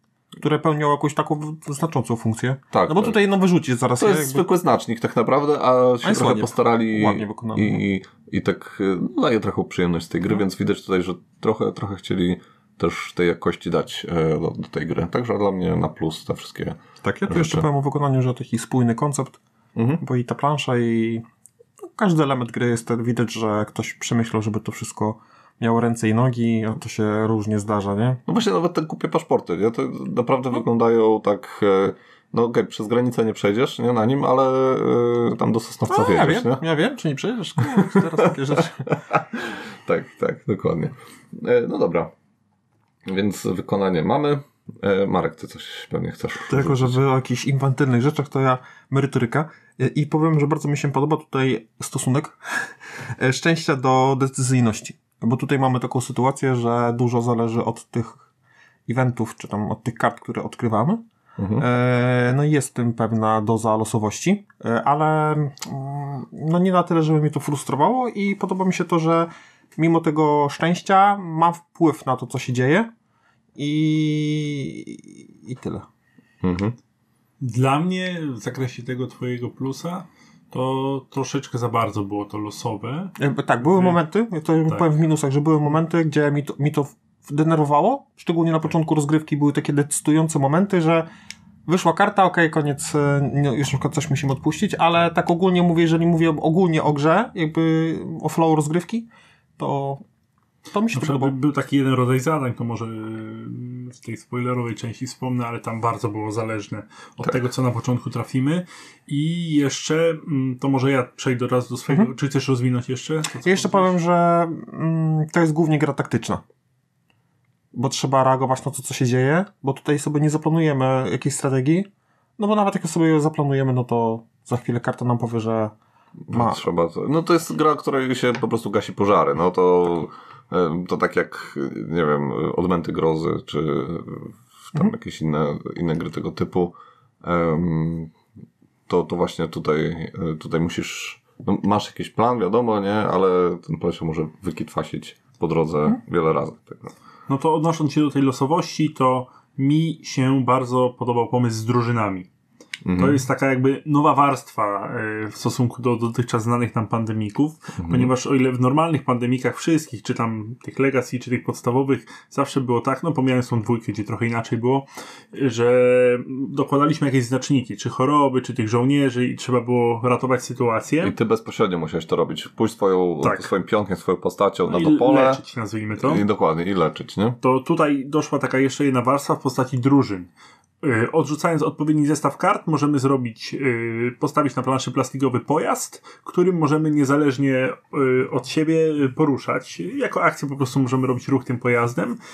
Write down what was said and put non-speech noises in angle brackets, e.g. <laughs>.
które pełnią jakąś taką znaczącą funkcję. Tak, No bo tak. tutaj jedno wyrzucić zaraz. To jest Jakby- zwykły znacznik tak naprawdę, a się jest trochę ładnie- postarali ładnie wykonany, i, i tak no, daje trochę przyjemność z tej No. gry, więc widać tutaj, że trochę, trochę chcieli też tej jakości dać e, do, do tej gry. Także dla mnie na plus te wszystkie. Tak, ja tu jeszcze powiem o wykonaniu, że taki spójny koncept. Mhm. bo i ta plansza i no, każdy element gry jest ten, widać, że ktoś przemyślał, żeby to wszystko miało ręce i nogi, a to się różnie zdarza, nie? No właśnie nawet te kupie paszporty, nie? To naprawdę wyglądają tak... e, No okej, przez granicę nie przejdziesz, nie na nim, ale e, tam do Sosnowca No, ja wiem, nie? ja wiem, czy nie przejdziesz? Teraz takie rzeczy. <laughs> Tak, tak, dokładnie. E, No dobra. Więc wykonanie mamy. E, Marek, ty coś pewnie chcesz. Tylko, że wy o jakichś infantylnych rzeczach, to ja merytoryka. I- I powiem, że bardzo mi się podoba tutaj stosunek e, szczęścia do decyzyjności. Bo tutaj mamy taką sytuację, że dużo zależy od tych eventów, czy tam od tych kart, które odkrywamy. Mhm. E, No i jest w tym pewna doza losowości, e, ale mm, no nie na tyle, żeby mnie to frustrowało i podoba mi się to, że mimo tego szczęścia mam wpływ na to, co się dzieje i, i tyle. Mhm. Dla mnie w zakresie tego twojego plusa to troszeczkę za bardzo było to losowe. Jakby Tak, były Mhm. momenty, ja to Tak. powiem w minusach, że były momenty, gdzie mi to, mi to denerwowało, szczególnie na początku rozgrywki były takie decydujące momenty, że wyszła karta, okej, koniec, e, już na przykład coś musimy odpuścić, ale tak ogólnie mówię, jeżeli mówię ogólnie o grze, jakby o flow rozgrywki, to, to mi się Na by- był taki jeden rodzaj zadań, to może mm, w tej spoilerowej części wspomnę, ale tam bardzo było zależne od Tak. tego, co na początku trafimy. I jeszcze, mm, to może ja przejdę raz do swojego, czy chcesz rozwinąć jeszcze? To, jeszcze powiem, że mm, to jest głównie gra taktyczna. Bo trzeba reagować na to, co się dzieje, bo tutaj sobie nie zaplanujemy jakiejś strategii, no bo nawet jak sobie ją zaplanujemy, no to za chwilę karta nam powie, że No, ma. trzeba to. No to jest gra, której się po prostu gasi pożary. No to, e, to tak jak, nie wiem, odmęty grozy, czy tam Mhm. jakieś inne, inne gry tego typu. To, to właśnie tutaj, e, tutaj musisz. No, masz jakiś plan, wiadomo, nie, ale ten plan się może wykitwasić po drodze Mhm. wiele razy. Tak, no. No to odnosząc się do tej losowości, to mi się bardzo podobał pomysł z drużynami. Mhm. To jest taka jakby nowa warstwa e, w stosunku do dotychczas znanych nam pandemików, Mhm. ponieważ o ile w normalnych pandemikach wszystkich, czy tam tych legacy, czy tych podstawowych, zawsze było tak, no pomijając tą dwójkę, gdzie trochę inaczej było, że dokładaliśmy jakieś znaczniki, czy choroby, czy tych żołnierzy i trzeba było ratować sytuację. I ty bezpośrednio musiałeś to robić. Pójść swoją, Tak. swoim pionkiem, swoją postacią No na i to pole. leczyć, nazwijmy to. I dokładnie, i leczyć, nie? to tutaj doszła taka jeszcze jedna warstwa w postaci drużyn. Yy, Odrzucając odpowiedni zestaw kart, możemy zrobić, yy, postawić na planszy plastikowy pojazd, którym możemy niezależnie yy, od siebie yy, poruszać. Jako akcję po prostu możemy robić ruch tym pojazdem.